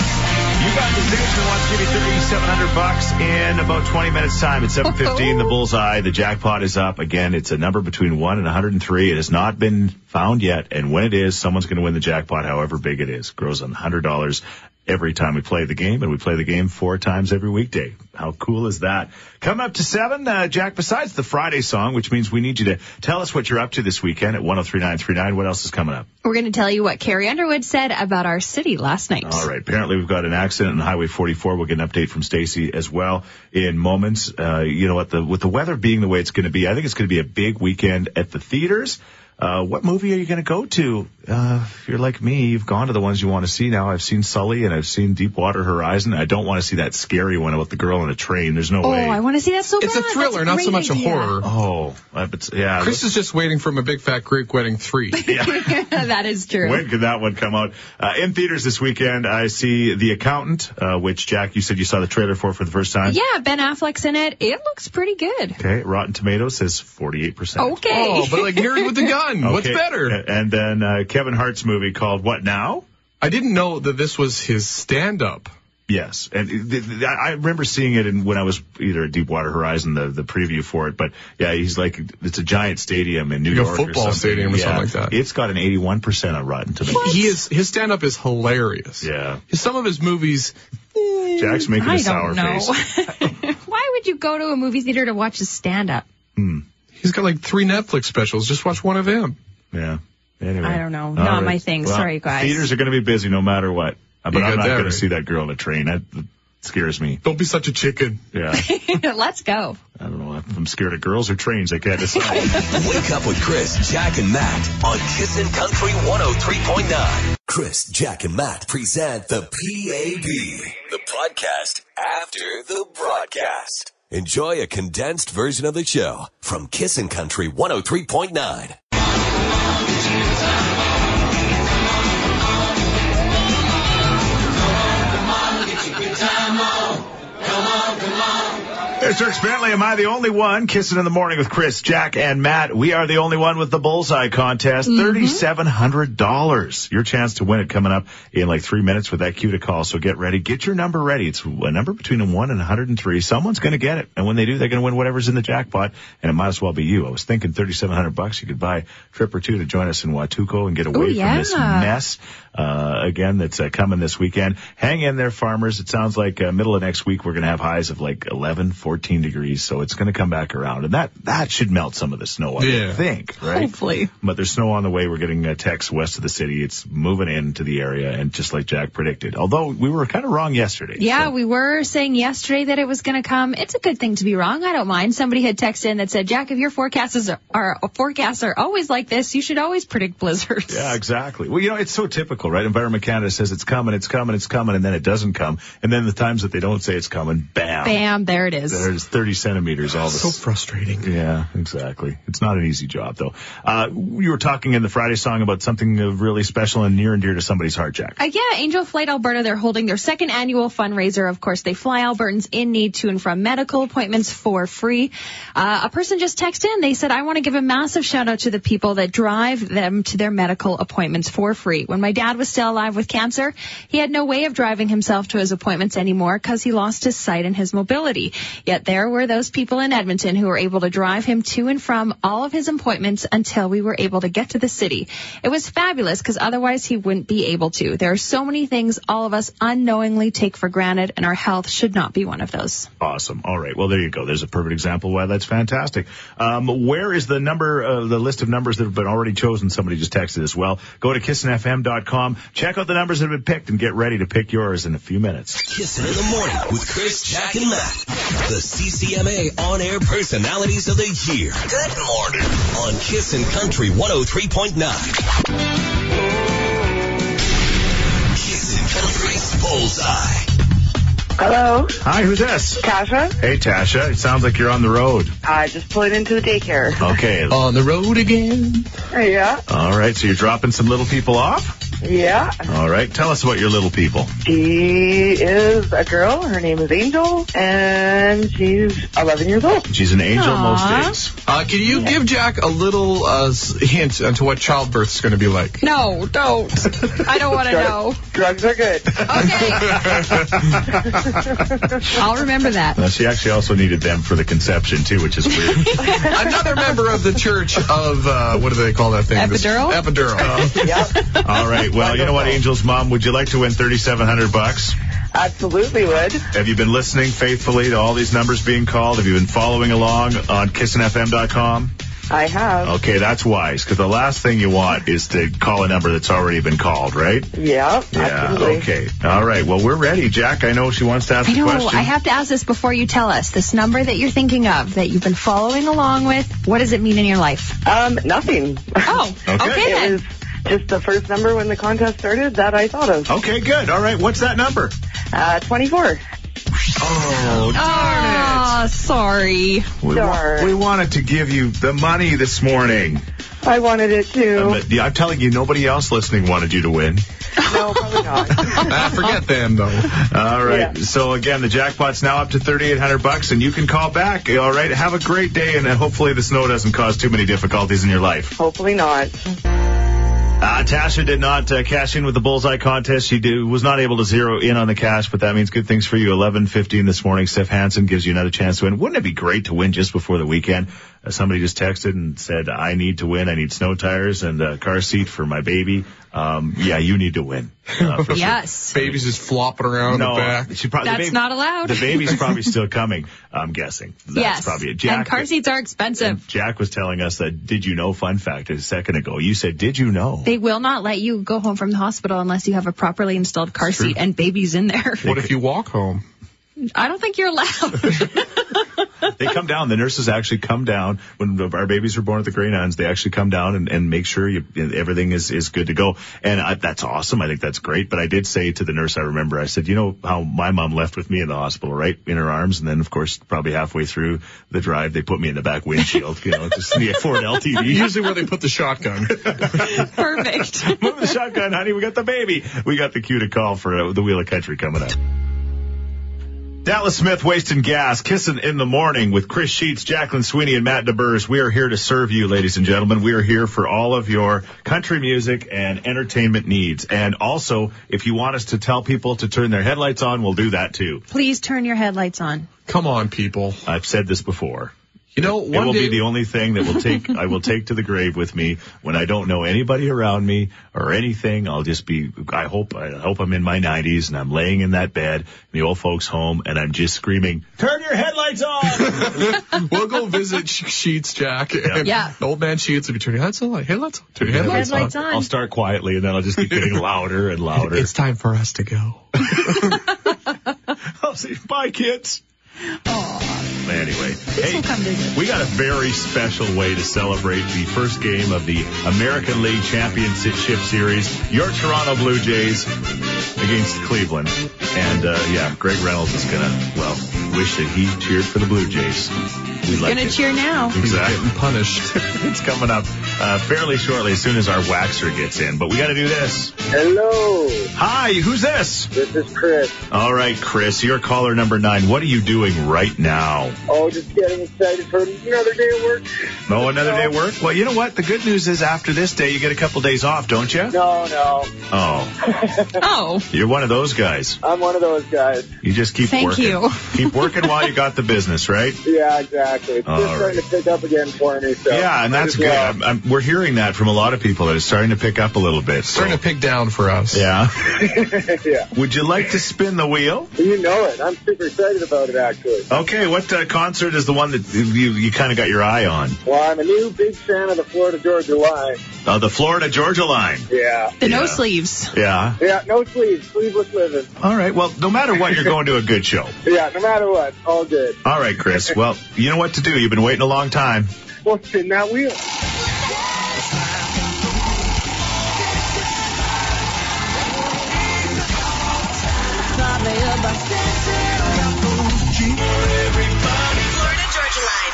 You got the station wants to give you 3700 bucks in about 20 minutes time. At 7:15, the bullseye, the jackpot is up. Again, it's a number between 1 and 103. It has not been found yet, and when it is, someone's going to win the jackpot however big it is. Grows on $100 every time we play the game, and we play the game four times every weekday. How cool is that? Coming up to 7, uh, Jack, besides the Friday song, which means we need you to tell us what you're up to this weekend at 103939, what else is coming up? We're going to tell you what Carrie Underwood said about our city last night. All right. Apparently, we've got an accident on Highway 44. We'll get an update from Stacy as well in moments. Uh, you know what? The with the weather being the way it's going to be, I think it's going to be a big weekend at the theaters. Uh, what movie are you going to go to? Uh, if you're like me, you've gone to the ones you want to see now. I've seen Sully and I've seen Deepwater Horizon. I don't want to see that scary one about the girl on a train. There's no Oh, way. I want to see that so It's bad. a That's thriller, not so great much idea. a horror. oh, uh, but yeah. Chris is just waiting for my big fat Greek wedding three. that is true. When could that one come out? Uh, in theaters this weekend, I see The Accountant, uh, which Jack, you said you saw the trailer for for the first time. yeah, Ben Affleck's in it. It looks pretty good. Okay, Rotten Tomatoes says 48%. Okay. Oh, but like Harry with the gun. What's Okay, better? a- And then uh, Kevin Hart's movie called What Now? I didn't know that this was his stand up. Yes, and th- th- I remember seeing it in, when I was either at Deepwater Horizon, the the preview for it. But yeah, he's like it's a giant stadium in New Like a York, or football stadium or Yeah, something like that. It's got an eighty-one percent on Rotten Tomatoes. He is his stand up is hilarious. Yeah, Some of his movies Jack's making a I sour don't know. face. Why would you go to a movie theater to watch a stand up? he's got like three Netflix specials. Just watch one of them. Yeah. Anyway, I don't know. All Not my thing. Sorry, guys. Theaters are going to be busy no matter what. Uh, But You I'm got not that going right. to see that girl on a train. That that scares me. Don't be such a chicken. Yeah. Let's go. I don't know. I'm scared of girls or trains. I can't decide. Wake up with Chris, Jack, and Matt on Kissin' Country 103.9. Chris, Jack, and Matt present the PAB, the podcast after the broadcast. Enjoy a condensed version of the show from Kissin' Country 103.9. There's Dirk Bentley. Am I the only one? Kissing in the morning with Chris, Jack, and Matt. We are the only one with the bullseye contest. Thirty-seven hundred dollars. Your chance to win it coming up in like three minutes with that cue to call. So get ready. Get your number ready. It's a number between a one and hundred and three. Someone's going to get it, and when they do, they're going to win whatever's in the jackpot. And it might as well be you. I was thinking thirty-seven hundred bucks. You could buy a trip or two to join us in Watuco and get away from this yeah. mess. Uh, again, that's uh, coming this weekend. Hang in there, farmers. It sounds like uh, middle of next week we're going to have highs of like 11, 14 degrees, so it's going to come back around, and that that should melt some of the snow. I Yeah. think, right? Hopefully. But there's snow on the way. We're getting uh, texts west of the city. It's moving into the area, and just like Jack predicted. Although we were kind of wrong yesterday. Yeah, so- we were saying yesterday that it was going to come. It's a good thing to be wrong. I don't mind. Somebody had texted in that said, Jack, if your forecasts are, are forecasts are always like this, you should always predict blizzards. Yeah, exactly. Well, you know, it's so typical, right? Environment Canada says it's coming, it's coming, it's coming, and then it doesn't come. And then the times that they don't say it's coming, bam. Bam, there it is. There's 30 centimeters all of a So frustrating. Yeah, exactly. It's not an easy job though. Uh, you were talking in the Friday song about something uh, really special and near and dear to somebody's heart, Jack. Uh, yeah, Angel Flight Alberta, they're holding their second annual fundraiser. Of course, they fly Albertans in need to and from medical appointments for free. Uh, a person just texted in. They said, I want to give a massive shout out to the people that drive them to their medical appointments for free. When my dad was still alive with cancer, he had no way of driving himself to his appointments anymore because he lost his sight and his mobility. Yet there were those people in Edmonton who were able to drive him to and from all of his appointments until we were able to get to the city. It was fabulous because otherwise he wouldn't be able to. There are so many things all of us unknowingly take for granted, and our health should not be one of those. Awesome. All right. Well, there you go. There's a perfect example why that's fantastic. Um, where is the number, uh, the list of numbers that have been already chosen? Somebody just texted as well. Go to kissinfm.com. Check out the numbers that have been picked and get ready to pick yours in a few minutes. Kissin' in the morning with Chris, Jack, and Matt, the CCMA on-air personalities of the year. Good morning on Kissin' Country 103.9. Kissin' Country's bullseye. Hello, Hi, who's this? Tasha. Hey, Tasha. It sounds like you're on the road. I just put into the daycare. Okay. On the road again. Yeah. All right. So you're dropping some little people off? Yeah. All right. Tell us about your little people. She is a girl. Her name is Angel, and she's 11 years old. She's an angel Aw. most days. Uh, can you give Jack a little uh, s- hint onto what childbirth is going to be like? No, don't. I don't want to know. Drugs are good. Okay. I'll remember that. Uh, she actually also needed them for the conception too, which is weird. Another member of the church of uh, what do they call that thing? Epidural? This- epidural. All right. Well, you know what, Angel's mom? Would you like to win thirty-seven hundred bucks? Absolutely would. Have you been listening faithfully to all these numbers being called? Have you been following along on kissinfm.com? I have. Okay, that's wise because the last thing you want is to call a number that's already been called, right? Yeah. Absolutely. Okay. All right. Well, we're ready, Jack. I know she wants to ask I a know. question. I have to ask this before you tell us. This number that you're thinking of, that you've been following along with, what does it mean in your life? Um, nothing. Oh, Okay. okay, it then. was just the first number when the contest started that I thought of. Okay, good. All right. What's that number? Uh, 24. Oh, oh, sorry. we, darn. we wanted to give you the money this morning. I wanted it too. Uh, But, yeah, I'm telling you, nobody else listening wanted you to win. No, probably not. Ah, forget them though. All right. Yeah. So again, the jackpot's now up to 3,800 bucks, and you can call back. All right. Have a great day, and uh, hopefully the snow doesn't cause too many difficulties in your life. Hopefully not. Uh, Tasha did not uh, cash in with the bullseye contest. She did, was not able to zero in on the cash, but that means good things for you. 11.15 this morning, Steph Hansen gives you another chance to win. Wouldn't it be great to win just before the weekend? Uh, somebody just texted and said, I need to win. I need snow tires and a car seat for my baby. Um, yeah, you need to win. Uh, for sure. Yes. Baby's just flopping around No, in the back. she probably, That's not allowed. The baby's probably still coming, I'm guessing. That's yes. probably it. and Jack, car seats are expensive. Jack was telling us that did you know fun fact a second ago. You said, did you know? They will not let you go home from the hospital unless you have a properly installed car seat and babies in there. What if you walk home? I don't think you're allowed. They come down. The nurses actually come down when our babies were born at the Grey Nuns. They actually come down and, and make sure you, everything is, is good to go. And I, that's awesome. I think that's great. But I did say to the nurse, I remember, I said, you know how my mom left with me in the hospital, right? In her arms. And then, of course, probably halfway through the drive, they put me in the back windshield, you know, just the Ford LTV. Usually where they put the shotgun. Perfect. Move the shotgun, honey. We got the baby. We got the cue to call for uh, the Wheel of Country coming up. Dallas Smith, Wasting Gas, Kissing in the Morning with Chris Sheets, Jacqueline Sweeney, and Matt DeBurs. We are here to serve you, ladies and gentlemen. We are here for all of your country music and entertainment needs. And also, if you want us to tell people to turn their headlights on, we'll do that too. Please turn your headlights on. Come on, people. I've said this before. You know, It one will day be the only thing that will take I will take to the grave with me when I don't know anybody around me or anything. I'll just be I hope I hope I'm in my 90s and I'm laying in that bed in the old folks home and I'm just screaming, "Turn your headlights on!" we'll go visit Sh- Sheets Jack. And Yeah. Old man Sheets will be turning headlights on. Like, headlights on. Turn your headlights on. Headlights on. I'll start quietly and then I'll just keep getting louder and louder. It's time for us to go. I'll say, "Bye, kids." Anyway, hey, will come visit. we got a very special way to celebrate the first game of the American League Championship Series. Your Toronto Blue Jays against Cleveland, and uh, yeah, Greg Reynolds is gonna well wish that he cheered for the Blue Jays. He's Gonna cheer now. Exactly. Getting punished. It's coming up uh, fairly shortly, as soon as our waxer gets in. But we got to do this. Hello, Hi, who's this? this is Chris. All right, Chris, you're caller number nine. What are you doing right now? Oh, just getting excited for another day at work. Oh, another day at work? Well, you know what? The good news is after this day, you get a couple days off, don't you? No, no, Oh, Oh, you're one of those guys. I'm one of those guys. You just keep Thank working. you. keep working while you got the business, right? Yeah, exactly. It's All just starting to pick up again for me. So Yeah, and might that's as good. well. I'm, I'm, we're hearing that from a lot of people that it's starting to pick up a little bit. so- Starting to pick down for us. Yeah. yeah, Would you like to spin the wheel? you know it. I'm super excited about it, actually. Okay, what uh, concert is the one that you, you kind of got your eye on? Well, I'm a new big fan of the Florida Georgia Line. Uh, the Florida Georgia Line. Yeah. the Yeah. no sleeves. Yeah. Yeah, no sleeves, sleeveless living. All right. Well, no matter what, you're going to a good show. Yeah, no matter what, all good. All right, Chris. Well, you know what to do. You've been waiting a long time. Well, spin that wheel. Florida Georgia Line.